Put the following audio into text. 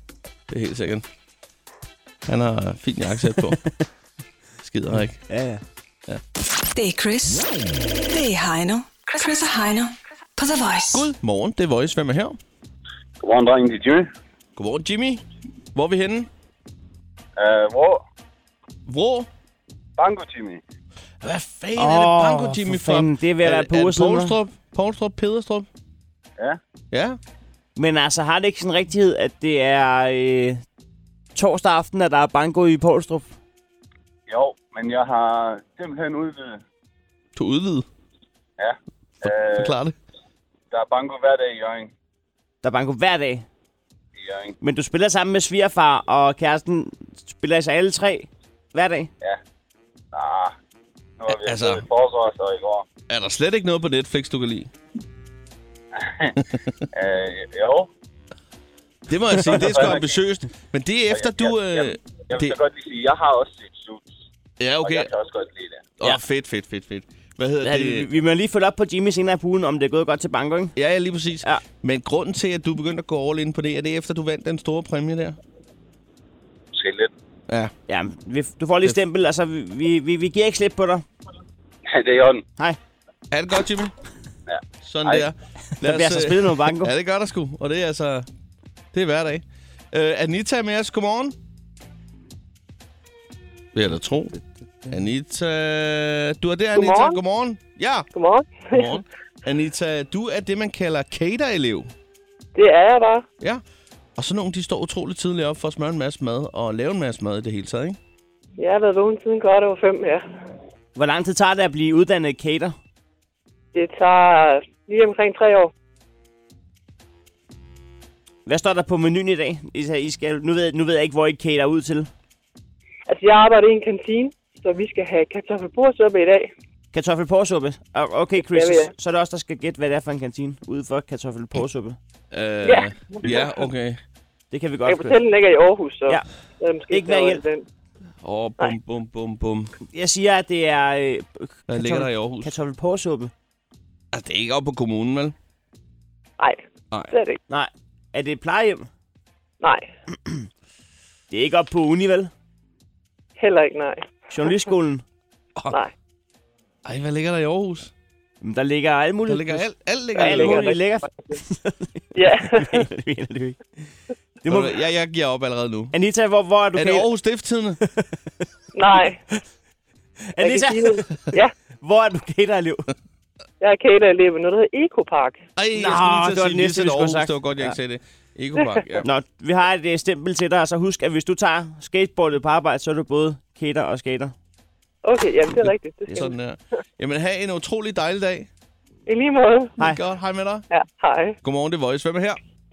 Det er helt sikkert. Han har fint jakkesæt på. Skider ikke. Ja, ja. Det er Chris. Det er Heino. Chris og Heino på The Voice. God morgen, det er Voice. Hvem er her? Godmorgen, drengen. Det er Jimmy. Godmorgen, Jimmy. Hvor er vi henne? Uh, hvor? Hvor? Bango, Jimmy. Hvad fanden oh, er det Banko Åh, Jimmy for fanden, det er ved at være et par er uger det siden, hva'? Poulstrup? Poulstrup? Pederstrup? Ja. Ja. Men altså, har det ikke sådan rigtighed, at det er øh, torsdag aften, at der er banko i Poulstrup? Jo, men jeg har simpelthen udvidet. Du udvide. Ja. Uh, Forklar det. der er banko hver dag i Jørgen. Der er banko hver dag. I Jørgen. Men du spiller sammen med svigerfar, og kæresten spiller sig alle tre hver dag. Ja. Nah. Nu har vi Altså- altså... et forsvar, så i går. Er der slet ikke noget på Netflix, du kan lide? Uh, jo. Det må jeg sige, det er sgu Frederik. ambitiøst. Men det er efter, du... Jeg, jeg, Øh, jeg vil det, så godt lige sige, jeg har også set Suits. ja, Og okay. jeg kan også godt lide det. Åh, oh, fedt, fedt, fedt, fedt. Hvad hedder Ja, vi, det? Altså, vi må lige følge op på Jimmy senere på ugen, om det er gået godt til banko, ikke? Ja, ja, lige præcis. Ja. Men grunden til, at du begyndte at gå all in på det, er det efter, du vandt den store præmie der? Måske lidt. Ja. Ja, vi, du får lige stempel, altså, vi, vi, vi, vi giver ikke slip på dig. det er i orden. Hej. Er det godt, Jimmy? Ja. Sådan Ej. der. Lad Der bliver altså øh, spillet noget banko. Ja, det gør der sgu. Og det er altså... Det er hver dag. Øh, Anita er med os. Godmorgen. Vil jeg da tro. Anita... Du er der, Anita. Godmorgen. Godmorgen. Ja. Godmorgen. Godmorgen. Anita, du er det, man kalder cater-elev. Det er jeg bare. Ja. Og sådan nogle, de står utroligt tidligt op for at smøre en masse mad og lave en masse mad i det hele taget, ikke? Jeg har været vågen siden godt over fem, ja. Hvor lang tid tager det at blive uddannet cater? Det tager lige omkring tre år. Hvad står der på menuen i dag? I sagde, I skal, nu, ved, nu ved jeg ikke, hvor I cater ud til. Altså, jeg arbejder i en kantine, så vi skal have kartoffelbordsuppe i dag. Kartoffelporsuppe. O- Ah, Okay, Chris, Ja, ja. så er det også der skal gætte, hvad det er for en kantine ude for kartoffelporsuppe. Øh, Ja. Ja, okay. Det kan vi Jeg godt kan fortælle, den ligger i Aarhus, så Ja. ja. det er måske Ikke mere noget hjælp. af den. Åh, oh, bum, bum, bum, bum. Jeg siger, at det er øh, Hvad ligger der i Aarhus? kartoffelporsuppe. Altså, det er ikke oppe på kommunen, vel? Nej, Nej. det er det ikke. Nej. Er det et plejehjem? Nej, Det er ikke op på uni, vel? heller ikke nej. Journalistskolen. Nej. Ej, hvad ligger der i Aarhus? Jamen, der ligger alt muligt. Der ligger alt, alt ligger Alt i ligger, Aarhus. der ligger. Ja, det mener du ikke. Det må... Jeg, jeg giver op allerede nu. Anita, hvor, hvor er du Er det kæ- Aarhus Stifttidende? nej. Jeg kan Anita, sige noget. Ja, hvor er du kæderelev? jeg er caterelev i noget, der hedder Ecopark. Ej, jeg Nå, skulle lige det til at sige var det næste, næste, til vi skulle have Aarhus. sagt. Det var godt, jeg ikke Ja. sagde det. Ekopark, ja. Nå, vi har et øh, stempel til dig, og så husk, at hvis du tager skateboardet på arbejde, så er du både kæder og skater. Okay, jamen det er rigtigt. Det skal Sådan vi. der. Jamen, have en utrolig dejlig dag. I lige måde. Hej. Godt, hej med dig. Ja, hej. Godmorgen, det er Voice. Hvem er her?